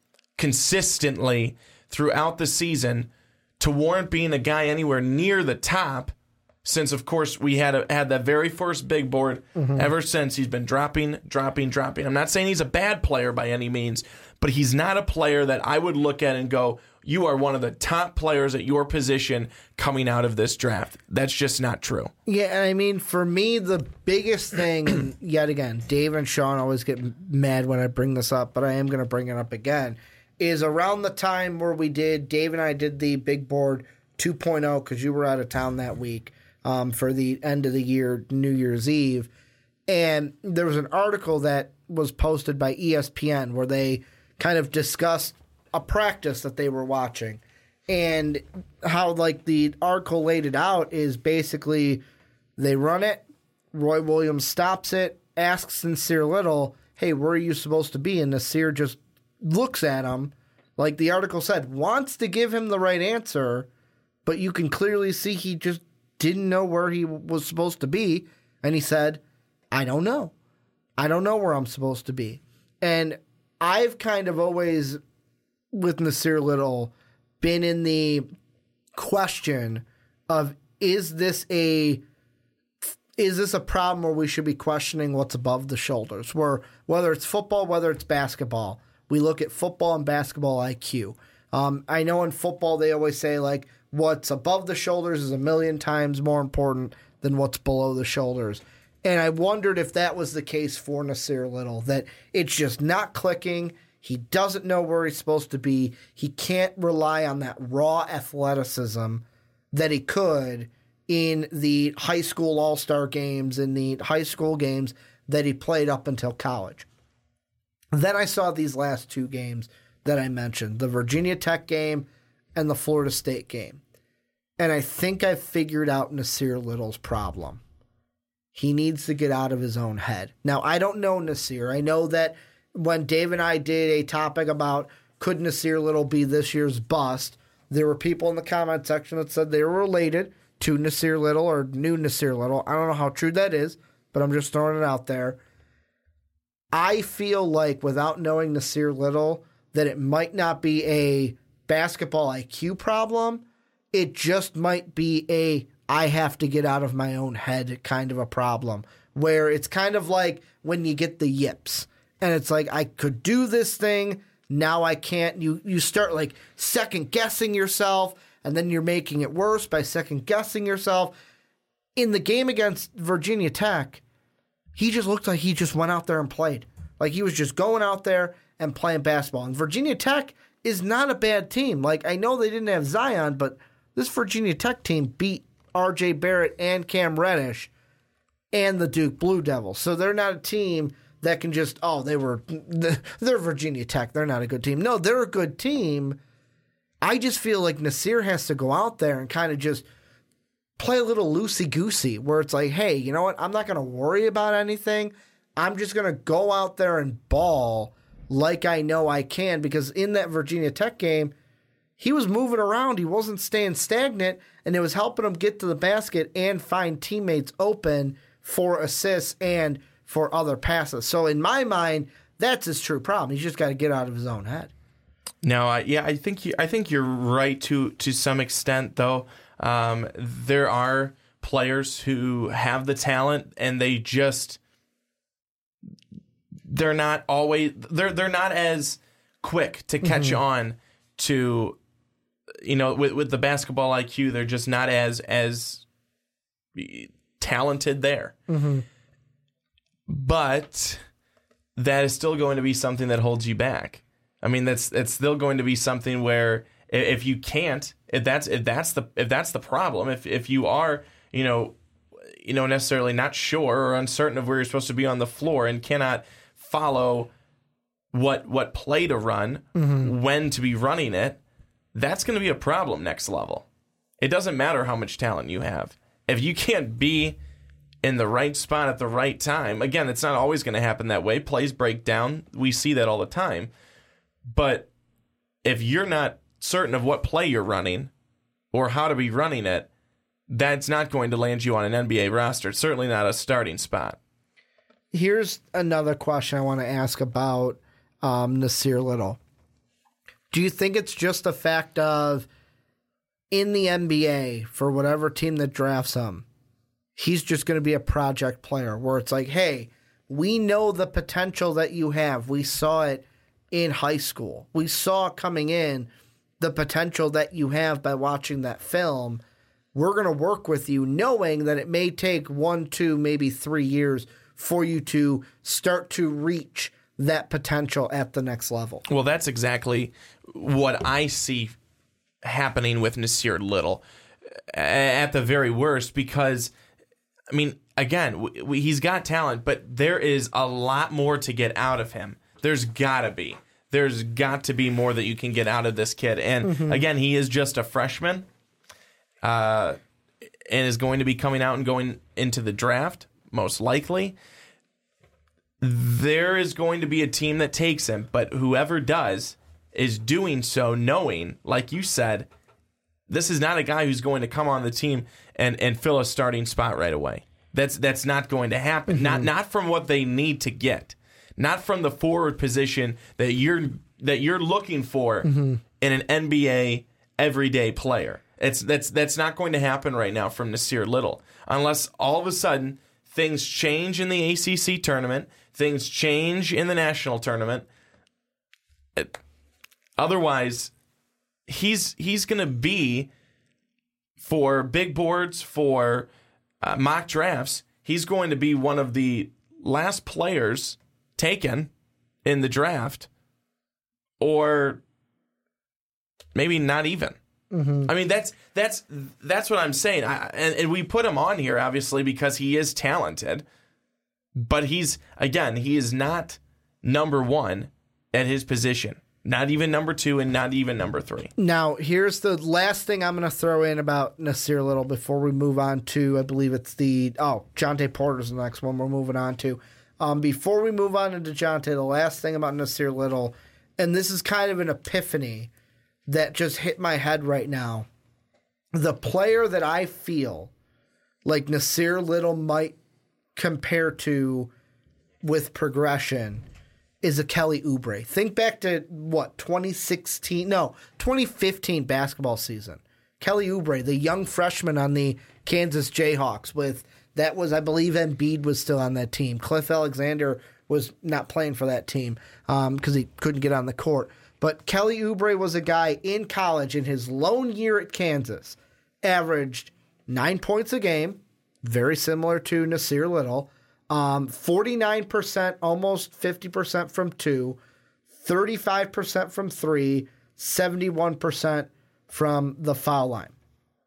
consistently throughout the season to warrant being a guy anywhere near the top since of course we had a, had that very first big board mm-hmm. ever since. He's been dropping dropping dropping. I'm not saying he's a bad player by any means but he's not a player that i would look at and go you are one of the top players at your position coming out of this draft that's just not true Yeah, and I mean, for me, the biggest thing, yet again, Dave and Sean always get mad when I bring this up, but I am going to bring it up again, is around the time where we did, Dave and I did the big board 2.0 because you were out of town that week um, for the end of the year, New Year's Eve. And there was an article that was posted by ESPN where they kind of discussed a practice that they were watching. And how like the article laid it out is basically they run it roy williams stops it asks nassir little hey where are you supposed to be? And nassir just looks at him like the article said wants to give him the right answer but you can clearly see he just didn't know where he was supposed to be. And he said i don't know. I don't know where i'm supposed to be. And i've kind of always with nassir little been in the question of is this a is this a problem where we should be questioning what's above the shoulders? Where whether it's football whether it's basketball we look at football and basketball iq um, i know in football they always say like what's above the shoulders is a million times more important than what's below the shoulders and i wondered if that was the case for nassir little that it's just not clicking he doesn't know where he's supposed to be. He can't rely on that raw athleticism that he could in the high school all star games and the high school games that he played up until college. Then I saw these last two games that I mentioned the Virginia Tech game and the Florida State game. And I think I figured out Nassir Little's problem. He needs to get out of his own head. Now, I don't know Nassir. I know that when Dave and I did a topic about could Nassir Little be this year's bust, there were people in the comment section that said they were related to Nassir Little or knew Nassir Little. I don't know how true that is, but I'm just throwing it out there. I feel like without knowing Nassir Little, that it might not be a basketball IQ problem. It just might be a I have to get out of my own head kind of a problem where it's kind of like when you get the yips and it's like I could do this thing, now I can't. You you start like second guessing yourself and then you're making it worse by second guessing yourself. In the game against Virginia Tech, he just looked like he just went out there and played. Like he was just going out there and playing basketball. And Virginia Tech is not a bad team. Like I know they didn't have Zion, but this Virginia Tech team beat R.J. Barrett and Cam Reddish and the Duke Blue Devils. So they're not a team that can just oh they were they're Virginia Tech. They're not a good team. No, they're a good team. I just feel like Nassir has to go out there and kind of just play a little loosey goosey, where it's like, hey, you know what? I'm not going to worry about anything. I'm just going to go out there and ball like I know I can because in that Virginia Tech game, he was moving around. He wasn't staying stagnant, and it was helping him get to the basket and find teammates open for assists and for other passes. So in my mind, that's his true problem. He's just got to get out of his own head. No, I, yeah, I think you, I think you're right to to some extent, though. Um, there are players who have the talent and they just they're not always they're they're not as quick to catch mm-hmm. on to you know with with the basketball IQ they're just not as as talented there. Mm-hmm. But that is still going to be something that holds you back. I mean that's it's still going to be something where if you can't if that's if that's the if that's the problem if if you are you know you know necessarily not sure or uncertain of where you're supposed to be on the floor and cannot follow what what play to run mm-hmm. when to be running it that's going to be a problem next level it doesn't matter how much talent you have if you can't be in the right spot at the right time again it's not always going to happen that way plays break down we see that all the time but if you're not certain of what play you're running or how to be running it, that's not going to land you on an NBA roster. It's certainly not a starting spot. Here's another question I want to ask about um, Nassir Little. Do you think it's just a fact of in the NBA for whatever team that drafts him, he's just going to be a project player where it's like, hey, we know the potential that you have. We saw it in high school. We saw coming in the potential that you have by watching that film. We're going to work with you knowing that it may take one, two, maybe three years for you to start to reach that potential at the next level. Well, that's exactly what I see happening with Nassir Little at the very worst because I mean again he's got talent but there is a lot more to get out of him there's got to be there's got to be more that you can get out of this kid. And mm-hmm. again, he is just a freshman, uh, and is going to be coming out and going into the draft most likely. There is going to be a team that takes him, but whoever does is doing so knowing, like you said, this is not a guy who's going to come on the team and, and fill a starting spot right away. That's that's not going to happen. Mm-hmm. Not not from what they need to get not from the forward position that you're that you're looking for mm-hmm. in an NBA everyday player. It's that's that's not going to happen right now from Nassir Little unless all of a sudden things change in the ACC tournament, things change in the national tournament. It, otherwise, he's he's going to be for big boards for uh, mock drafts. He's going to be one of the last players taken in the draft, or maybe not even. Mm-hmm. I mean, that's that's that's what I'm saying. I, and, and we put him on here obviously because he is talented, but he's again he is not number one at his position. Not even number two, and not even number three. Now, here's the last thing I'm going to throw in about Nassir Little before we move on to, I believe it's the, oh, Jontay Porter's the next one we're moving on to. Um, before we move on to Jontay, the last thing about Nassir Little, and this is kind of an epiphany that just hit my head right now. The player that I feel like Nassir Little might compare to with progression is a Kelly Oubre. Think back to what 2016, no 2015 basketball season. Kelly Oubre, the young freshman on the Kansas Jayhawks, with that was, I believe, Embiid was still on that team. Cliff Alexander was not playing for that team because um, he couldn't get on the court. But Kelly Oubre was a guy in college in his lone year at Kansas, averaged nine points a game, very similar to Nassir Little, Um, 49%, almost 50% from two, 35% from three, 71% from the foul line.